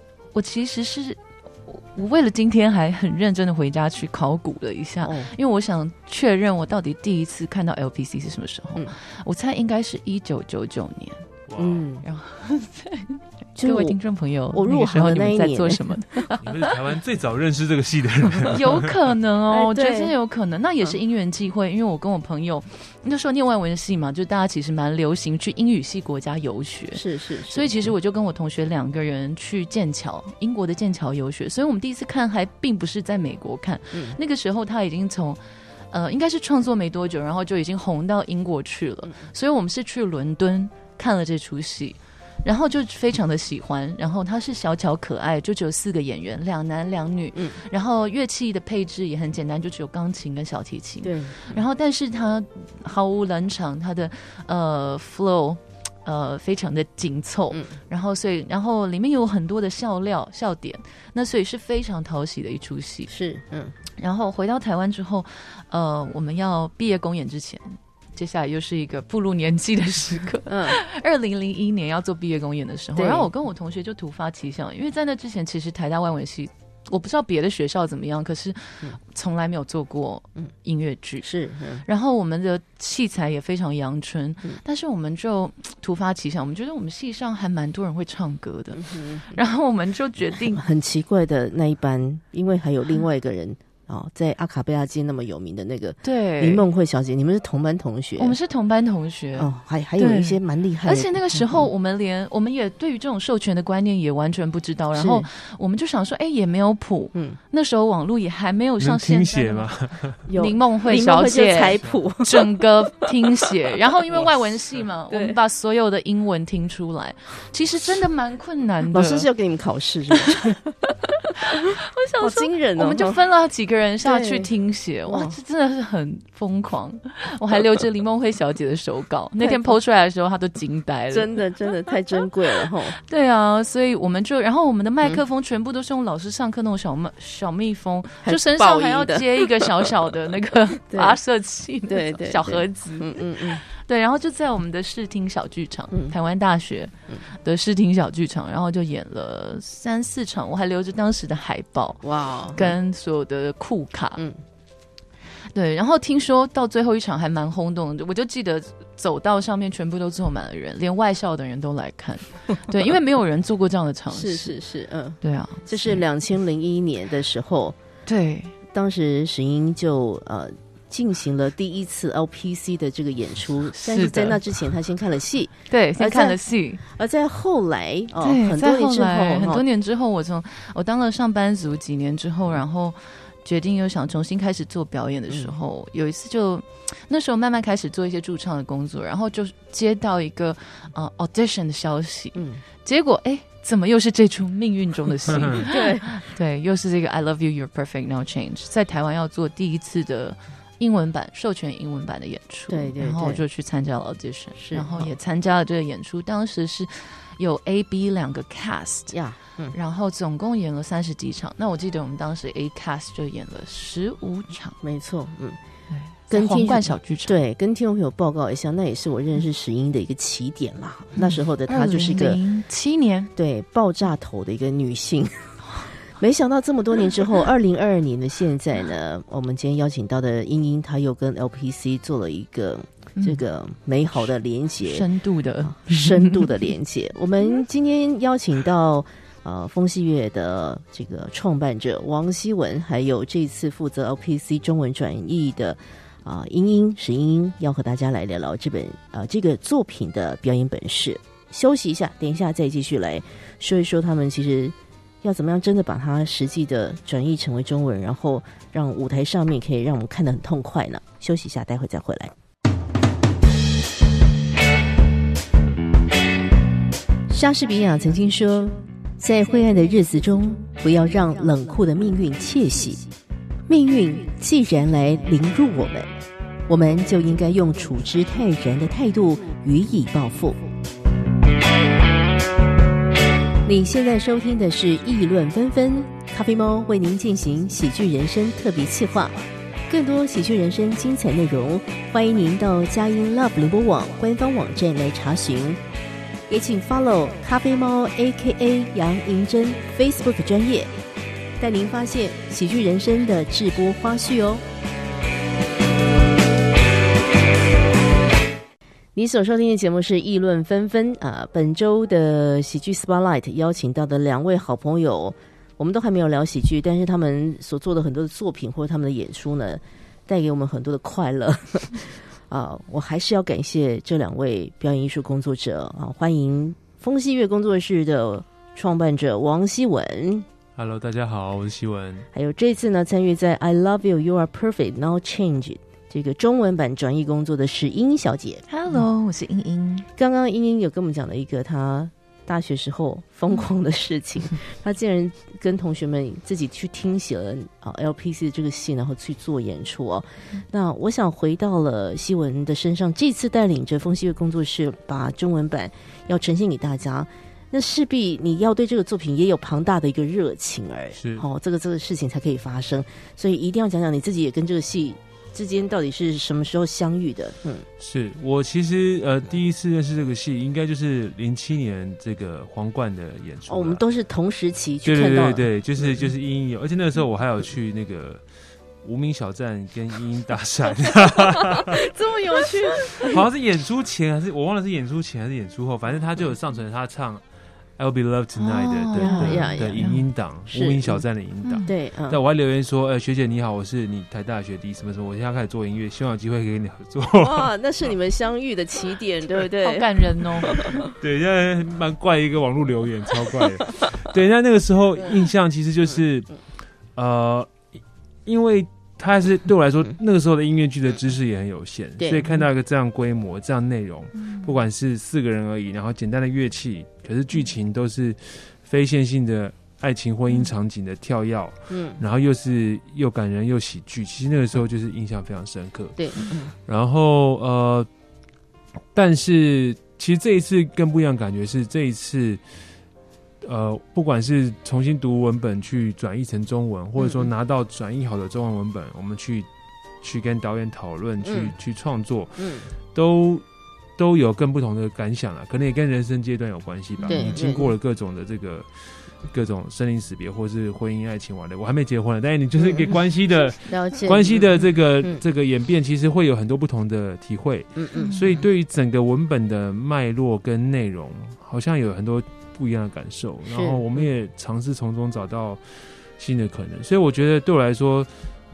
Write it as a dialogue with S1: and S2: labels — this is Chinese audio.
S1: 我其实是我为了今天还很认真的回家去考古了一下，因为我想确认我到底第一次看到 LPC 是什么时候。我猜应该是一九九九年。
S2: 嗯，
S1: 然后。各位听众朋友，
S2: 我入行的那一
S1: 年在做什么？
S3: 你们是台湾最早认识这个戏的人，
S1: 有可能哦，我觉得真的有可能。那也是因缘际会，因为我跟我朋友那时候念外文系嘛，就大家其实蛮流行去英语系国家游学，
S2: 是是。
S1: 所以其实我就跟我同学两个人去剑桥，英国的剑桥游学。所以我们第一次看还并不是在美国看，那个时候他已经从呃应该是创作没多久，然后就已经红到英国去了。所以我们是去伦敦看了这出戏。然后就非常的喜欢，然后它是小巧可爱，就只有四个演员，两男两女，
S2: 嗯，
S1: 然后乐器的配置也很简单，就只有钢琴跟小提琴，
S2: 对，
S1: 然后但是它毫无冷场，它的呃 flow 呃非常的紧凑，
S2: 嗯，
S1: 然后所以然后里面有很多的笑料笑点，那所以是非常讨喜的一出戏，
S2: 是，嗯，
S1: 然后回到台湾之后，呃，我们要毕业公演之前。接下来又是一个步入年纪的时刻。
S2: 嗯，
S1: 二零零一年要做毕业公演的时候，然后我跟我同学就突发奇想，因为在那之前，其实台大外文系，我不知道别的学校怎么样，可是从来没有做过音乐剧。
S2: 是，
S1: 然后我们的器材也非常阳春，但是我们就突发奇想，我们觉得我们系上还蛮多人会唱歌的，然后我们就决定
S2: 很奇怪的那一班，因为还有另外一个人。哦，在阿卡贝拉街那么有名的那个
S1: 对
S2: 林梦慧小姐，你们是同班同学？
S1: 我们是同班同学
S2: 哦，还还有一些蛮厉害的。而
S1: 且那个时候，我们连我们也对于这种授权的观念也完全不知道。然后我们就想说，哎，也没有谱。
S2: 嗯，
S1: 那时候网络也还没有上线。
S3: 听写吗？
S1: 林梦慧小姐
S2: 采谱，
S1: 整个听写。然后因为外文系嘛，我们把所有的英文听出来，其实真的蛮困难的。
S2: 老师是要给你们考试，是是？我
S1: 想
S2: 说惊人
S1: 哦！我们就分了几个人下去听写，哇，这真的是很疯狂。我还留着林梦慧小姐的手稿，那天剖出来的时候，她都惊呆了。
S2: 真的，真的太珍贵了哈！
S1: 对啊，所以我们就，然后我们的麦克风全部都是用老师上课那种小麦小蜜蜂，就身上还要接一个小小的那个发射器，
S2: 对对，
S1: 小盒子，
S2: 嗯嗯嗯。
S1: 对，然后就在我们的视听小剧场，台湾大学的视听小剧场，然后就演了三四场，我还留着当时的海报，
S2: 哇，
S1: 跟所有的库卡，
S2: 嗯。
S1: 对，然后听说到最后一场还蛮轰动的，我就记得走道上面全部都坐满了人，连外校的人都来看。对，因为没有人做过这样的尝试。
S2: 是是是，嗯，
S1: 对啊，
S2: 这是两千零一年的时候，
S1: 对，
S2: 当时石英就呃进行了第一次 LPC 的这个演出，但是在那之前他先看了戏，
S1: 对，先看了戏，
S2: 而在后来哦，
S1: 对，
S2: 很多年之后，
S1: 很多
S2: 哦
S1: 年之后，我从我当了上班族几年之后，然后决定又想重新开始做表演的时候，有一次就那时候慢慢开始做一些驻唱的工作，然后就接到一个呃 audition 的消息，
S2: 嗯，
S1: 结果哎，怎么又是这出命运中的戏？
S2: 对，
S1: 对，又是这个 I love you, you're perfect, now change，在台湾要做第一次的英文版授权英文版的演出，
S2: 对对
S1: 然后我就去参加了 audition，
S2: 是
S1: 然后也参加了这个演出，当时是有 A、B 两个 cast，
S2: 呀，嗯，
S1: 然后总共演了三十几场。那我记得我们当时 A cast 就演了十五场，
S2: 没错，嗯，
S1: 对，
S2: 跟
S1: 在皇冠小剧场。
S2: 对，跟听众朋友报告一下，那也是我认识石英的一个起点啦。那时候的她就是一个
S1: 七年，
S2: 对爆炸头的一个女性。没想到这么多年之后，二零二二年的现在呢，我们今天邀请到的英英，她又跟 LPC 做了一个这个美好的连接，
S1: 深度的，
S2: 深度的连接。我们今天邀请到呃风戏乐的这个创办者王希文，还有这次负责 LPC 中文转译的啊、英英史英英，要和大家来聊聊这本啊、这个作品的表演本事。休息一下，等一下再继续来说一说他们其实要怎么样真的把它实际的转译成为中文，然后让舞台上面可以让我们看得很痛快呢。休息一下，待会再回来。莎士比亚曾经说：“在灰暗的日子中，不要让冷酷的命运窃喜。命运既然来凌辱我们，我们就应该用处之泰然的态度予以报复。”你现在收听的是《议论纷纷》，咖啡猫为您进行喜剧人生特别企划。更多喜剧人生精彩内容，欢迎您到佳音 Love 联播网官方网站来查询。也请 follow 咖啡猫 A.K.A 杨银珍 Facebook 专业，带您发现喜剧人生的直播花絮哦。你所收听的节目是《议论纷纷》啊，本周的喜剧 Spotlight 邀请到的两位好朋友，我们都还没有聊喜剧，但是他们所做的很多的作品或者他们的演出呢，带给我们很多的快乐。啊，我还是要感谢这两位表演艺术工作者啊！欢迎风戏月工作室的创办者王希文
S3: ，Hello，大家好，我是希文。
S2: 还有这次呢参与在《I Love You, You Are Perfect, Now Change》这个中文版转译工作的是英小姐。
S1: Hello，我是英英。
S2: 刚刚英英有跟我们讲了一个她大学时候疯狂的事情，她竟然跟同学们自己去听写了啊 LPC 的这个戏，然后去做演出哦。那我想回到了希文的身上，这次带领着风西乐工作室把中文版要呈现给大家。那势必你要对这个作品也有庞大的一个热情而，
S3: 是
S2: 哦，这个这个事情才可以发生，所以一定要讲讲你自己也跟这个戏之间到底是什么时候相遇的，嗯，
S3: 是我其实呃第一次认识这个戏，应该就是零七年这个皇冠的演出。
S2: 哦，我们都是同时期去
S3: 对对
S2: 看到的，
S3: 对对，就是就是英英有，而且那个时候我还有去那个无名小站跟英英搭讪，
S2: 这么有趣，
S3: 好像是演出前还是我忘了是演出前还是演出后，反正他就有上传他唱《I'll Be Loved Tonight 的》
S1: 哦
S3: 的
S2: 呀
S3: 的影音档，
S2: 是
S3: 无名小站的影音档。
S2: 对，嗯
S3: 但，我还留言说，呃，学姐你好，我是你台大学弟，什么什么，我现在开始做音乐，希望有机会可以跟你合作。
S2: 哇，那是你们相遇的起点，对不对？
S1: 好感人哦！
S3: 对，现在蛮怪一个网络留言，超怪的。对，那那个时候印象其实就是，呃，因为他是对我来说，那个时候的音乐剧的知识也很有限，所以看到一个这样规模、这样内容，不管是四个人而已，然后简单的乐器，可是剧情都是非线性的爱情婚姻场景的跳跃，
S2: 嗯，
S3: 然后又是又感人又喜剧，其实那个时候就是印象非常深刻。
S2: 对，嗯
S3: 然后呃，但是其实这一次更不一样，感觉是这一次，呃，不管是重新读文本去转译成中文，或者说拿到转译好的中文文本，我们去去跟导演讨论，去、
S2: 嗯
S3: 去创作，
S2: 嗯，
S3: 都都有更不同的感想了。可能也跟人生阶段有关系吧。
S2: 对
S3: 你经过了各种的这个各种生离死别，或是婚姻爱情完的。我还没结婚了，但是你就是给关系的、关系的这个、
S2: 嗯
S3: 这个演变，其实会有很多不同的体会。
S2: 嗯嗯
S3: 所以对于整个文本的脉络跟内容，好像有很多不一样的感受。然后我们也尝试从中找到新的可能。所以我觉得对我来说，